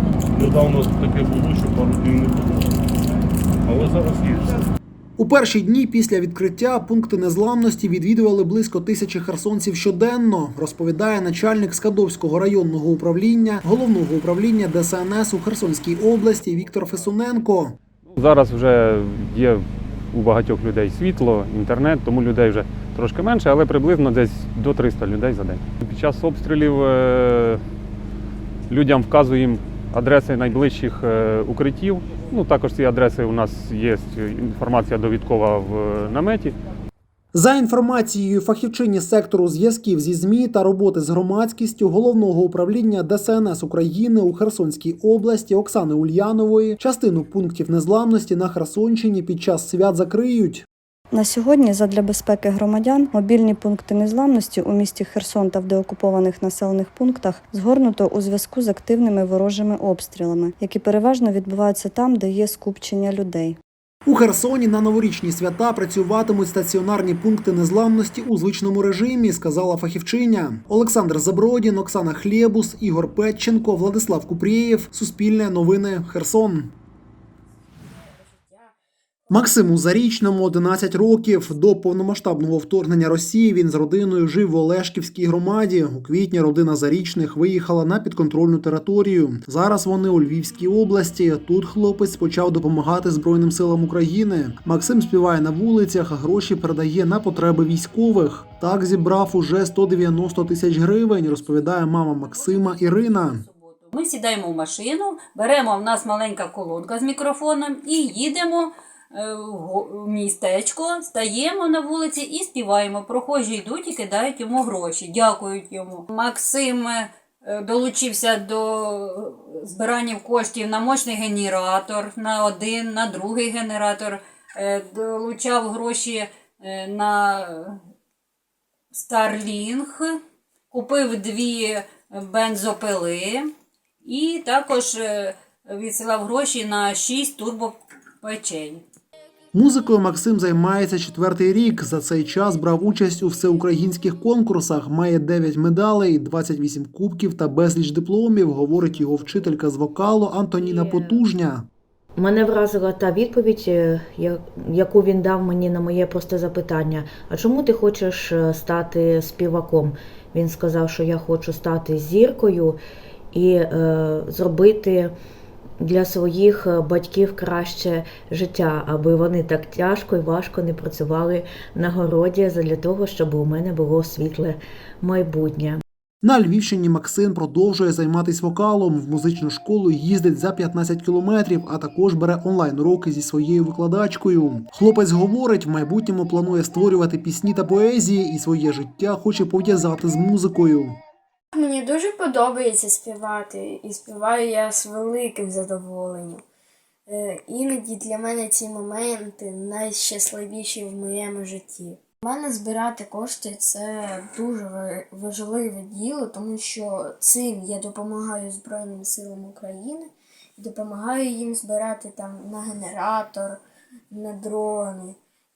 Недавно таке було, що пару днів не було. Але зараз є. У перші дні після відкриття пункти незламності відвідували близько тисячі херсонців щоденно, розповідає начальник Скадовського районного управління головного управління ДСНС у Херсонській області Віктор Фесуненко. Зараз вже є у багатьох людей світло, інтернет, тому людей вже трошки менше, але приблизно десь до 300 людей за день. Під час обстрілів е, людям вказуємо адреси найближчих е, укриттів. Ну, також ці адреси у нас є інформація довідкова в е, наметі. За інформацією фахівчині сектору зв'язків зі ЗМІ та роботи з громадськістю головного управління ДСНС України у Херсонській області Оксани Ульянової, частину пунктів незламності на Херсонщині під час свят закриють. На сьогодні, задля безпеки громадян, мобільні пункти незламності у місті Херсон та в деокупованих населених пунктах згорнуто у зв'язку з активними ворожими обстрілами, які переважно відбуваються там, де є скупчення людей. У Херсоні на новорічні свята працюватимуть стаціонарні пункти незламності у звичному режимі, сказала фахівчиня. Олександр Забродін, Оксана Хлєбус, Ігор Петченко, Владислав Купрієв. Суспільне новини Херсон. Максиму Зарічному 11 років. До повномасштабного вторгнення Росії він з родиною жив в Олешківській громаді. У квітні родина Зарічних виїхала на підконтрольну територію. Зараз вони у Львівській області. Тут хлопець почав допомагати Збройним силам України. Максим співає на вулицях, гроші передає на потреби військових. Так зібрав уже 190 тисяч гривень, розповідає мама Максима Ірина. Ми сідаємо в машину, беремо в нас маленька колонка з мікрофоном і їдемо в містечко, стаємо на вулиці і співаємо. Прохожі йдуть і кидають йому гроші, дякують йому. Максим е, долучився до збирання коштів на мощний генератор, на один, на другий генератор, е, долучав гроші е, на Starlink, купив дві бензопили і також е, відсилав гроші на 6 турбопечей. Музикою Максим займається четвертий рік. За цей час брав участь у всеукраїнських конкурсах. Має 9 медалей, 28 кубків та безліч дипломів. Говорить його вчителька з вокалу Антоніна Потужня. Мене вразила та відповідь, е, яку він дав мені на моє просте запитання: а чому ти хочеш е, стати співаком? Він сказав, що я хочу стати зіркою і е, зробити для своїх е, батьків краще життя, аби вони так тяжко і важко не працювали на городі для того, щоб у мене було світле майбутнє. На Львівщині Максим продовжує займатися вокалом. В музичну школу їздить за 15 кілометрів, а також бере онлайн уроки зі своєю викладачкою. Хлопець говорить, в майбутньому планує створювати пісні та поезії і своє життя хоче пов'язати з музикою. Мені дуже подобається співати, і співаю я з великим задоволенням. Е, Іноді для мене ці моменти найщасливіші в моєму житті. У мене збирати кошти це дуже важливе діло, тому що цим я допомагаю Збройним силам України і допомагаю їм збирати там на генератор, на дрони.